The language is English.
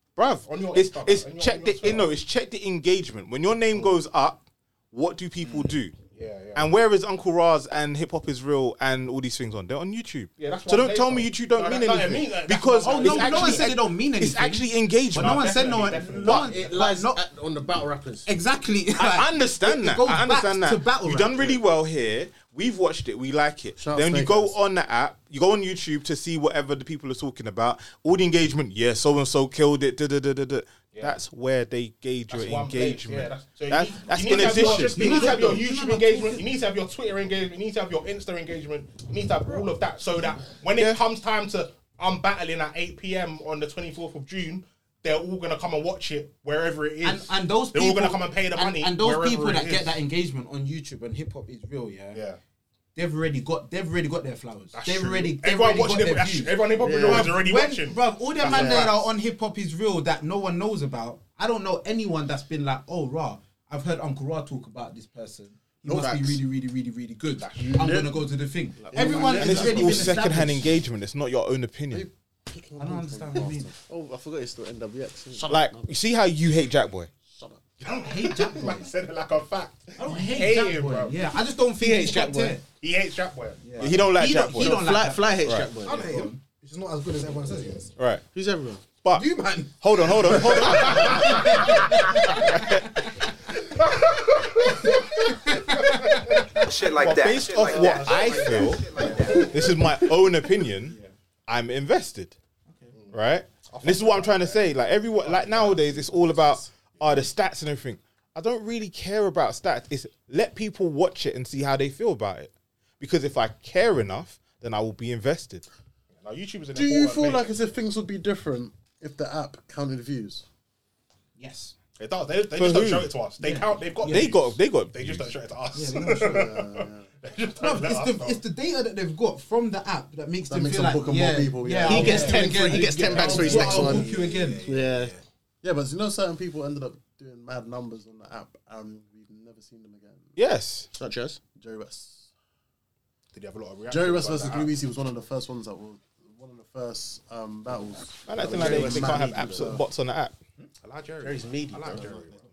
Bruv, On your it's, Insta, it's on your- Mm. check on the no, it's check the engagement. When your name goes up, what do Mm. people do? Yeah, yeah. And where is Uncle Ra's and Hip Hop is Real and all these things on? They're on YouTube. Yeah, that's so what I'm don't tell saying. me YouTube don't No, mean that- no, it anything means that- that's because what I'm it's saying. Oh, no, no actually one said it don't mean It's anything. actually engagement. But no one said no one. No one It lies at, on the battle rappers. Exactly. I understand it that. goes I understand back that. to battle You've rap, done really well here. We've watched it. We like it. Shout out then you Snake go on the app. You go on YouTube to see whatever the people are talking about. All the engagement. Yeah, so and so killed it. Da, da, da, da, da. That's where they gauge your one place, engagement. yeah, that's- so you that's need- that's you need in to have your- addition. You need to have your YouTube engagement. You need to have your Twitter engagement. You need to have your Insta engagement. You need to have all of that so that when it comes time to I'm battling at 8 p.m. on the 24th of June, they're all gonna come and watch it wherever it is. And, and those they're people all gonna come and pay the money. And, those wherever people it that is. get that engagement on YouTube and hip hop is real, yeah. Yeah. They've already got. They've already got their flowers. That's they've true. already. They've Everyone already watching got hip- their that's- views. everyone hip hop is Bruv, already when- watching. Bruv, all That's them man that facts. are on hip hop is real that no one knows about. I don't know anyone that's been like, oh, rah, I've heard Uncle Ra talk about this person. He No must facts. be really, really, really, really good. I'm Yeah. gonna go to the thing. Everyone and is it's already all been second-hand established. engagement. It's not your own opinion. I don't understand what you mean. Oh, I forgot it's the NWX. Like you see how you hate Jack Boy. I don't hate Jack Boy. said it like a fact. I don't hate, hate Jack him, Boy. bro. Yeah, I just don't think He he's hates Jack top Boy. tier. He hates Jack Boy. He don't like He Jack don't- Boy. he don't like Fly- Jack Fly Boy. hates Right. Jack Boy. I don't hate him. It's just not as good as everyone says he is. Right. Who's everyone? But you man. Hold on, hold on, hold on. Shit like But that. Based Shit off like what that. I Shit like feel, this is my own opinion. I'm invested, right? And this is what I'm trying to say. Like everyone, like nowadays, it's all about are the stats and everything. I don't really care about stats. It's let people watch it and see how they feel about it. Because if I care enough, then I will be invested. Now YouTube is an Do you important feel place. like as if things would be different if the app counted views? Yes. It does. They, they For just don't who? show it to us. They Yeah. count. They've got. They views. got- they got They just don't show it to Yeah, us. they don't show it. They just Bruv, don't let us it's the know. it's the data that they've got from the app that makes That them makes feel them like book 'em yeah, more people, yeah, yeah. I'll He gets book 10 you again, free- he gets 10 I'll bags for his book- next I'll one. book you again. Yeah. Yeah, but you know, certain people ended up doing mad numbers on the app, and we've never seen them again. Yes. Such as Jerry West. Did he have a lot of reactions Jerry West about versus that Blue app? Easy was one of the first ones that were one of the first um, battles. I like to think like they, they can't have apps or bots on the app. I like Jerry. Jerry's meaty. I like Jerry.